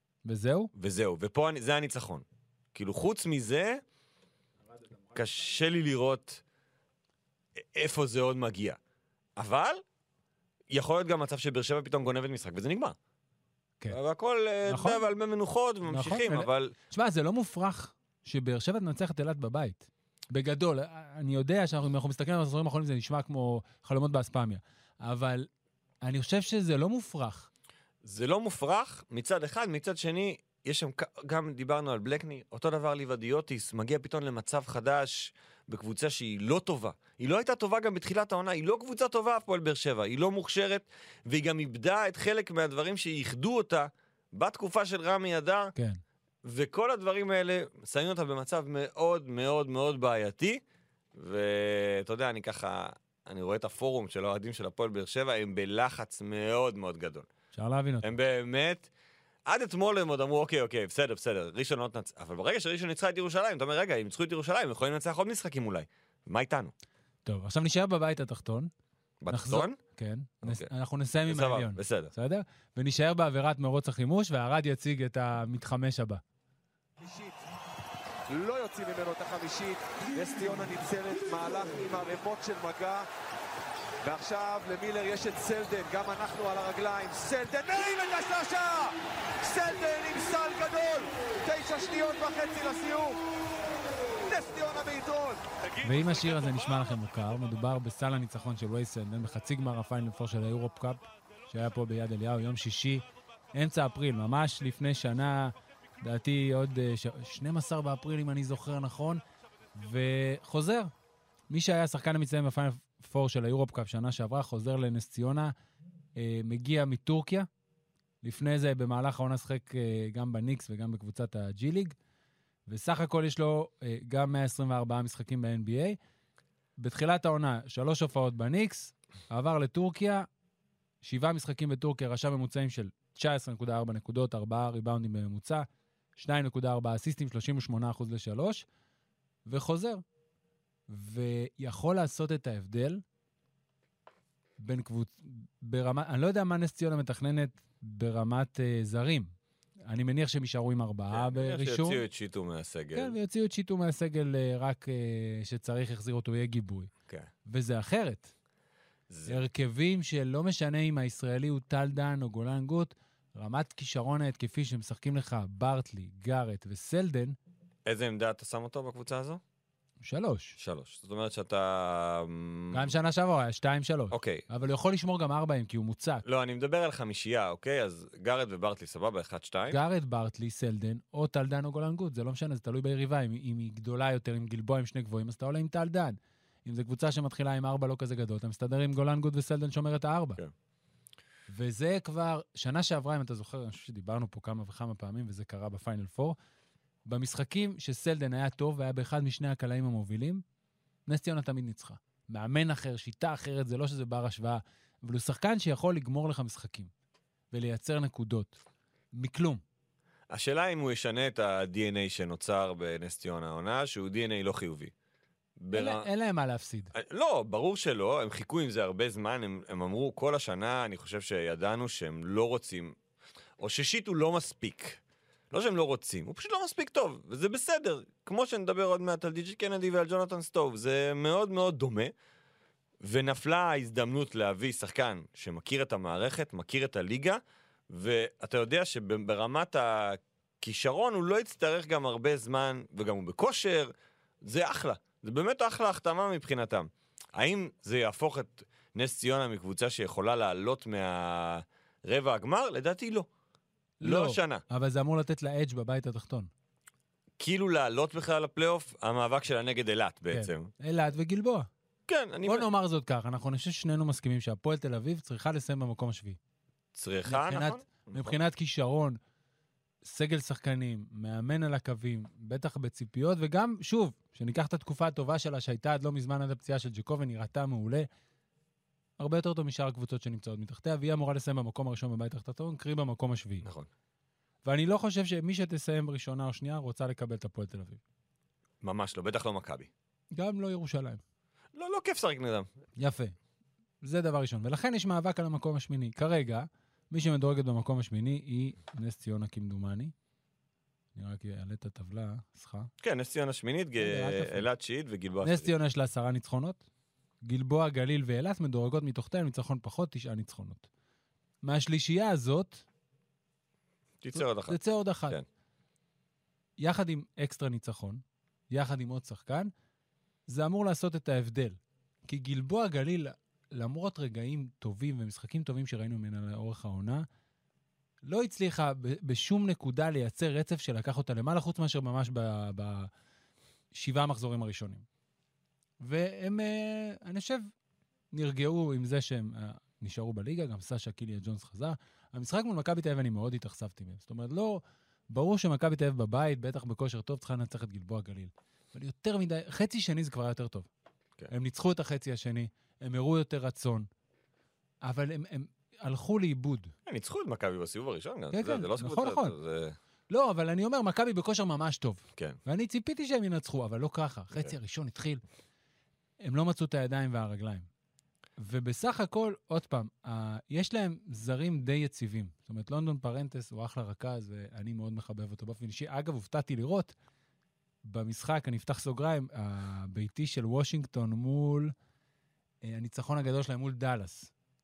וזהו? וזהו, ופה אני, זה הניצחון. כאילו, חוץ מזה, קשה לי לראות א- איפה זה עוד מגיע. אבל, יכול להיות גם מצב שבאר שבע פתאום גונבת משחק, וזה נגמר. כן. והכל, אה, אתה נכון. יודע, ועל מי מנוחות, וממשיכים, ול- אבל... תשמע, זה לא מופרך שבאר שבע תנצח את אילת בבית. בגדול, אני יודע שאם אנחנו מסתכלים על המחזורים האחרונים זה נשמע כמו חלומות באספמיה, אבל אני חושב שזה לא מופרך. זה לא מופרך מצד אחד, מצד שני, יש שם, כ- גם דיברנו על בלקני, אותו דבר ליבדיוטיס, מגיע פתאום למצב חדש בקבוצה שהיא לא טובה. היא לא הייתה טובה גם בתחילת העונה, היא לא קבוצה טובה, הפועל באר שבע, היא לא מוכשרת, והיא גם איבדה את חלק מהדברים שייחדו אותה בתקופה של רמי אדר, כן. וכל הדברים האלה שמים אותה במצב מאוד מאוד מאוד בעייתי, ואתה יודע, אני ככה, אני רואה את הפורום של האוהדים של הפועל באר שבע, הם בלחץ מאוד מאוד גדול. אפשר להבין אותו. הם באמת... עד אתמול הם עוד אמרו, אוקיי, אוקיי, בסדר, בסדר, ראשון לא תנצח. אבל ברגע שראשון ניצחה את ירושלים, אתה אומר, רגע, הם ניצחו את ירושלים, הם יכולים לנצח עוד משחקים אולי. מה איתנו? טוב, עכשיו נשאר בבית התחתון. נחזור- בתחתון? כן. נס- אוקיי. אנחנו נסיים עם בסדר, העליון. בסדר. בסדר? ונישאר בעבירת מרוץ החימוש, והערד יציג את המתחמש הבא. חמישית. לא יוצאים ממנו את החמישית, נס ציונה ניצרת, מהלך עם ערימות של מגע, ועכשיו למילר יש את סלדן, גם אנחנו על הרגליים. סלדן מרים את השלושה! סלדן עם סל גדול! תשע שניות וחצי לסיום! נס ציונה ביתרון! ואם השיר הזה נשמע לכם מוכר, מדובר בסל הניצחון של וייסנדן בחצי גמר הפיינל פור של האירופ קאפ, שהיה פה ביד אליהו, יום שישי, אמצע אפריל, ממש לפני שנה, לדעתי עוד אה, ש... 12 באפריל, אם אני זוכר נכון, וחוזר. מי שהיה השחקן המצטיין בפיינל פור של האירופ קאפ שנה שעברה, חוזר לנס ציונה, אה, מגיע מטורקיה. לפני זה, במהלך העונה שחק אה, גם בניקס וגם בקבוצת הג'י ליג. וסך הכל יש לו אה, גם 124 משחקים ב-NBA. בתחילת העונה, שלוש הופעות בניקס, עבר לטורקיה, שבעה משחקים בטורקיה, רשם ממוצעים של 19.4 נקודות, ארבעה ריבאונדים בממוצע, 2.4 אסיסטים, 38% ל-3, וחוזר. ויכול לעשות את ההבדל בין קבוצ... ברמה... אני לא יודע מה נס ציונה מתכננת ברמת אה, זרים. אני מניח שהם יישארו עם ארבעה ברישום. כן, שיוציאו את שיטו מהסגל. אה, כן, ויוציאו את שיטו מהסגל אה, רק אה, שצריך, יחזיר אותו, יהיה גיבוי. כן. וזה אחרת. זה- זה הרכבים שלא משנה אם הישראלי הוא טל דן או גולן גוט, רמת כישרון ההתקפי שמשחקים לך ברטלי, גארט וסלדן, איזה עמדה אתה שם אותו בקבוצה הזו? שלוש. שלוש. זאת אומרת שאתה... אמ, גם שנה שעברה היה שתיים, שלוש. אוקיי. אבל הוא יכול לשמור גם ארבעים, כי הוא מוצק. לא, אני מדבר על חמישייה, אוקיי? אז גארד וברטלי, סבבה? אחד, שתיים? גארד ברטלי, סלדן, או טל דן או גולן גוט, זה לא משנה, זה תלוי ביריבה. אם, אם היא גדולה יותר, עם גלבוע עם שני גבוהים, אז אתה עולה עם טל דן. אם זו קבוצה שמתחילה עם ארבע לא כזה גדול, אתה מסתדר עם גולן גוט וסלדן שומר את הארבע. כן. וזה כבר, שנה שעברה, אם אתה זוכר, אני חושב שדיברנו פה כמה וכמה פעמים, וזה קרה בפיינל פור, במשחקים שסלדן היה טוב והיה באחד משני הקלעים המובילים, נס ציונה תמיד ניצחה. מאמן אחר, שיטה אחרת, זה לא שזה בר השוואה, אבל הוא שחקן שיכול לגמור לך משחקים ולייצר נקודות. מכלום. השאלה אם הוא ישנה את ה-DNA שנוצר בנס ציונה העונה, שהוא DNA לא חיובי. אין בר- לה- אין להם מה להפסיד. לא, ברור שלא, הם חיכו עם זה הרבה זמן, הם, הם אמרו כל השנה, אני חושב שידענו שהם לא רוצים, או ששיט הוא לא מספיק. לא שהם לא רוצים, הוא פשוט לא מספיק טוב, וזה בסדר. כמו שנדבר עוד מעט על דיג'י קנדי ועל ג'ונתן סטוב, זה מאוד מאוד דומה. ונפלה ההזדמנות להביא שחקן שמכיר את המערכת, מכיר את הליגה, ואתה יודע שברמת הכישרון הוא לא יצטרך גם הרבה זמן, וגם הוא בכושר, זה אחלה. זה באמת אחלה החתמה מבחינתם. האם זה יהפוך את נס ציונה מקבוצה שיכולה לעלות מהרבע הגמר? לדעתי לא. לא השנה. אבל זה אמור לתת לה אדג' בבית התחתון. כאילו לעלות בכלל לפלייאוף, המאבק שלה נגד אילת בעצם. אילת וגלבוע. כן, אני כן. בוא נאמר זאת כך, אנחנו, אני חושב ששנינו מסכימים שהפועל תל אביב צריכה לסיים במקום השביעי. צריכה, מבחינת- נכון? מבחינת כישרון, סגל שחקנים, מאמן על הקווים, בטח בציפיות, וגם, שוב, שניקח את התקופה הטובה שלה שהייתה עד לא מזמן עד הפציעה של ג'קובן, נראתה מעולה. הרבה יותר טוב משאר הקבוצות שנמצאות מתחתיה, והיא אמורה לסיים במקום הראשון בבית התחתון, קרי במקום השביעי. נכון. ואני לא חושב שמי שתסיים ראשונה או שנייה רוצה לקבל את הפועל תל אביב. ממש לא, בטח לא מכבי. גם לא ירושלים. לא, לא כיף לשחק נגדם. יפה. זה דבר ראשון. ולכן יש מאבק על המקום השמיני. כרגע, מי שמדורגת במקום השמיני היא נס ציונה כמדומני. אני רק אעלה את הטבלה, סליחה. כן, נס ציונה שמינית, ג- אל תפריע. אילת שיעית וגלבוע נס עשירית. ציונה יש לה עשרה ניצחונות. גלבוע, גליל ואילת מדורגות מתחתיהם ניצחון פחות, תשעה ניצחונות. מהשלישייה הזאת, תצא עוד אחת. תצא עוד אחת. כן. יחד עם אקסטרה ניצחון, יחד עם עוד שחקן, זה אמור לעשות את ההבדל. כי גלבוע גליל, למרות רגעים טובים ומשחקים טובים שראינו ממנה לאורך העונה, לא הצליחה ב- בשום נקודה לייצר רצף שלקח אותה למעלה, חוץ מאשר ממש ב- בשבעה המחזורים הראשונים. והם, אה, אני חושב, נרגעו עם זה שהם אה, נשארו בליגה, גם סשה קיליה ג'ונס חזר. המשחק מול מכבי תל אביב, אני מאוד התאכזבתי מהם. זאת אומרת, לא... ברור שמכבי תל אביב בבית, בטח בכושר טוב, צריכה לנצח את גלבוע גליל. אבל יותר מדי, חצי שני זה כבר היה יותר טוב. כן. הם ניצחו את החצי השני, הם הראו יותר רצון, אבל הם, הם הלכו לאיבוד. כן, ניצחו את מכבי בסיבוב הראשון גם. כן, זה- כן, זה לא נכון, קבוצה, נכון. זה- לא, אבל אני אומר, מכבי בכושר ממש טוב. כן. ואני ציפיתי שהם ינצחו, אבל לא ככה. חצי הראשון התחיל. הם לא מצאו את הידיים והרגליים. ובסך הכל, עוד פעם, ה- יש להם זרים די יציבים. זאת אומרת, לונדון פרנטס הוא אחלה רכז, ואני מאוד מחבב אותו באופן אישי. אגב, הופתעתי לראות במשחק, אני אפתח סוגריים, הביתי של וושינגטון מול אה, הניצחון הגדול שלהם מול דאלאס.